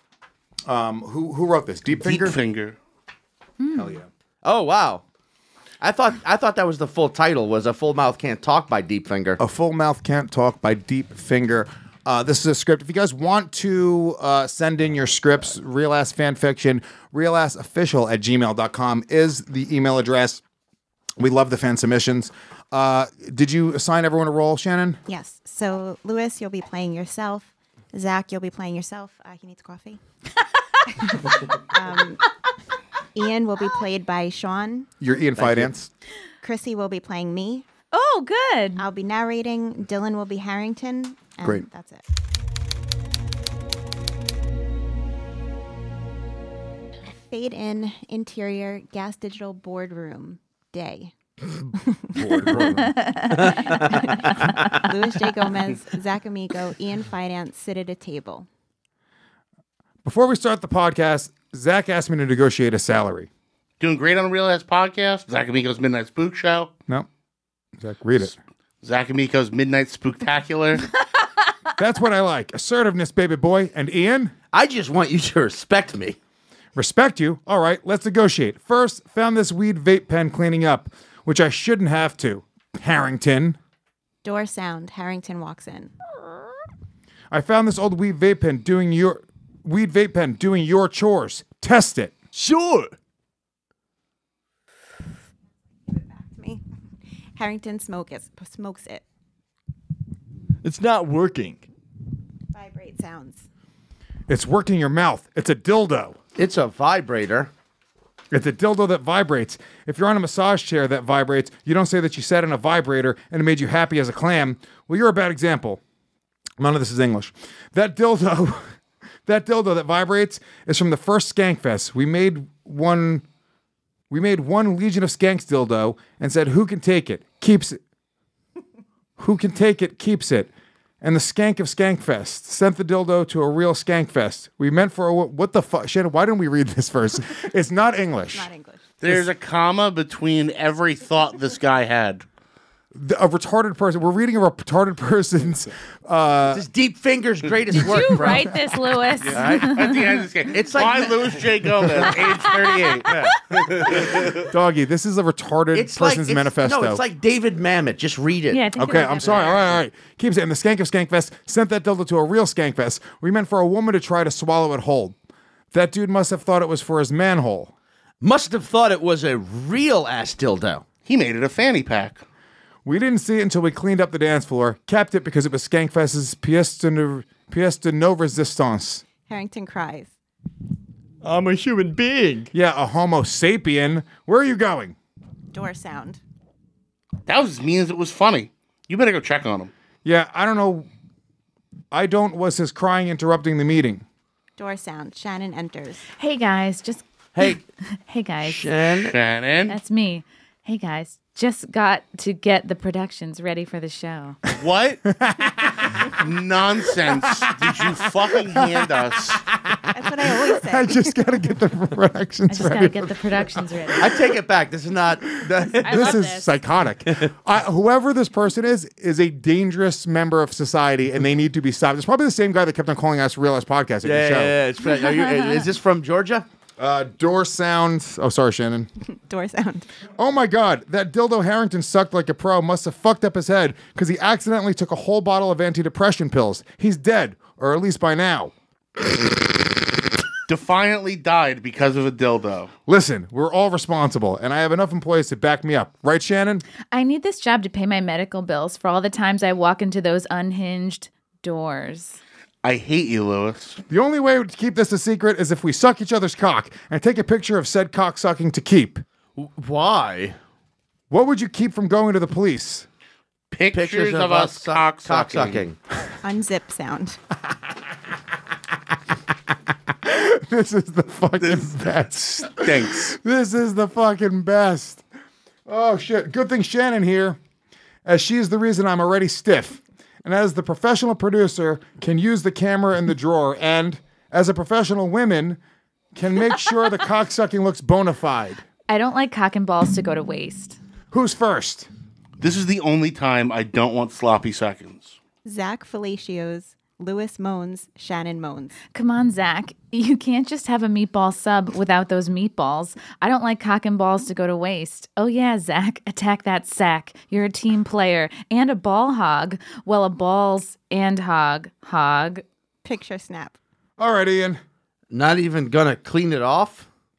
um, who who wrote this? Deep Deep Finger. finger. Hell yeah. Oh wow. I thought I thought that was the full title was a full mouth can't talk by Deep Finger. A Full Mouth Can't Talk by Deep Finger. Uh, this is a script. If you guys want to uh, send in your scripts, real ass fan fiction, real ass official at gmail.com is the email address. We love the fan submissions. Uh, did you assign everyone a role, Shannon? Yes. So, Lewis, you'll be playing yourself. Zac, you'll be playing yourself. Uh, he needs coffee. um, Ian will be played by Sean. You're Ian Fidance. Chrissie will be playing me. Oh, good. I'll be narrating. Dylan will be Harrington. And Great. That's it. Fade in interior gas digital boardroom day. Luis J. Gomez, Zac Amico, Ian Fidance sit at a table. Before we start the podcast, Zac asked me to negotiate a salary. Doing great on the Real Ass Podcast. Zac Amico's Midnight Spook Show. No. Zac, read it. Zac Amico's Midnight Spooktacular. That's what I like. Assertiveness, baby boy. And Ian? I just want you to respect me. Respect you. All right, let's negotiate. First, found this weed vape pen cleaning up, which I shouldn't have to. Harrington. Door sound. Harrington walks in. I found this old weed vape pen doing your weed vape pen doing your chores. Test it. Sure. Give it back to me. Harrington smoke it, smokes it. It's not working. Vibrate sounds. It's working your mouth. It's a dildo. It's a vibrator. It's a dildo that vibrates. If you're on a massage chair that vibrates, you don't say that you sat in a vibrator and it made you happy as a clam. Well, you're a bad example. None of this is English. That dildo, that dildo that vibrates is from the first Skankfest. We made one. We made one Legion of Skanks dildo and said, "Who can take it? Keeps it. Who can take it? Keeps it." And the Skank of Skankfest sent the dildo to a real Skankfest. We meant for a what the fuck, Shannon? Why didn't we read this first? It's not English. Not English. There's a comma between every thought this guy had. The- a retarded person. We're reading a retarded person's. Uh, This Deep Finger's greatest work, You bro. write this, Lewis. At the end of this game. It's like- by Luis J. Gomez, age 38. Yeah. doggy, this is a retarded It's like person's it's- manifesto. No, it's like David Mamet. Just read it. Yeah, Okay, I'm sorry. All right, all right. Keeps it. And the skank of Skankfest sent that dildo to a real Skankfest. We meant for a woman to try to swallow it whole. That dude must have thought it was for his manhole. Must have thought it was a real ass dildo. He made it a fanny pack. We didn't see it until we cleaned up the dance floor, kept it because it was Skankfest's pièce de, no, pièce de no resistance. Harrington cries. I'm a human being. Yeah, a Homo sapien. Where are you going? Door sound. That was as mean as it was funny. You better go check on him. Yeah, I don't know. I don't. Was his crying interrupting the meeting? Door sound. Shannon enters. Hey guys, just Hey, hey guys, Shannon. Shannon. that's me. Hey guys, just got to get the productions ready for the show. What nonsense did you fucking hand us? That's what I always say. I just gotta get the productions I productions just ready. gotta get the productions ready. I take it back. This is not. I this love is this. psychotic. I, whoever this person is is a dangerous member of society, and they need to be stopped. It's probably the same guy that kept on calling us Real Ass Podcast at Yeah, yeah, yeah. It's, are you, is this from Georgia? Uh, door sound. Oh, sorry, Shannon. Door sound. Oh my God, that dildo Harrington sucked like a pro. Must have fucked up his head because he accidentally took a whole bottle of antidepressant pills. He's dead, or at least by now. Defiantly died because of a dildo. Listen, we're all responsible, and I have enough employees to back me up. Right, Shannon? I need this job to pay my medical bills for all the times I walk into those unhinged doors. I hate you, Lewis. The only way to keep this a secret is if we suck each other's cock and take a picture of said cock sucking to keep. Why? What would you keep from going to the police? Pictures, of, us cock sucking. Unzip sound. This is the fucking best. Stinks. This is the fucking best. Oh shit. Good thing Shannon here, as she is the reason I'm already stiff. And as the professional producer, can use the camera in the drawer, and as a professional woman, can make sure the cocksucking looks bona fide. I don't like cock and balls to go to waste. Who's first? This is the only time I don't want sloppy seconds. Zach Felicios, Lewis moans, Shannon moans. Come on, Zac. You can't just have a meatball sub without those meatballs. I don't like cock and balls to go to waste. Oh, yeah, Zac, attack that sack. You're a team player and a ball hog. Well, a balls and hog. Hog. Picture snap. All right, Ian. Not even gonna clean it off.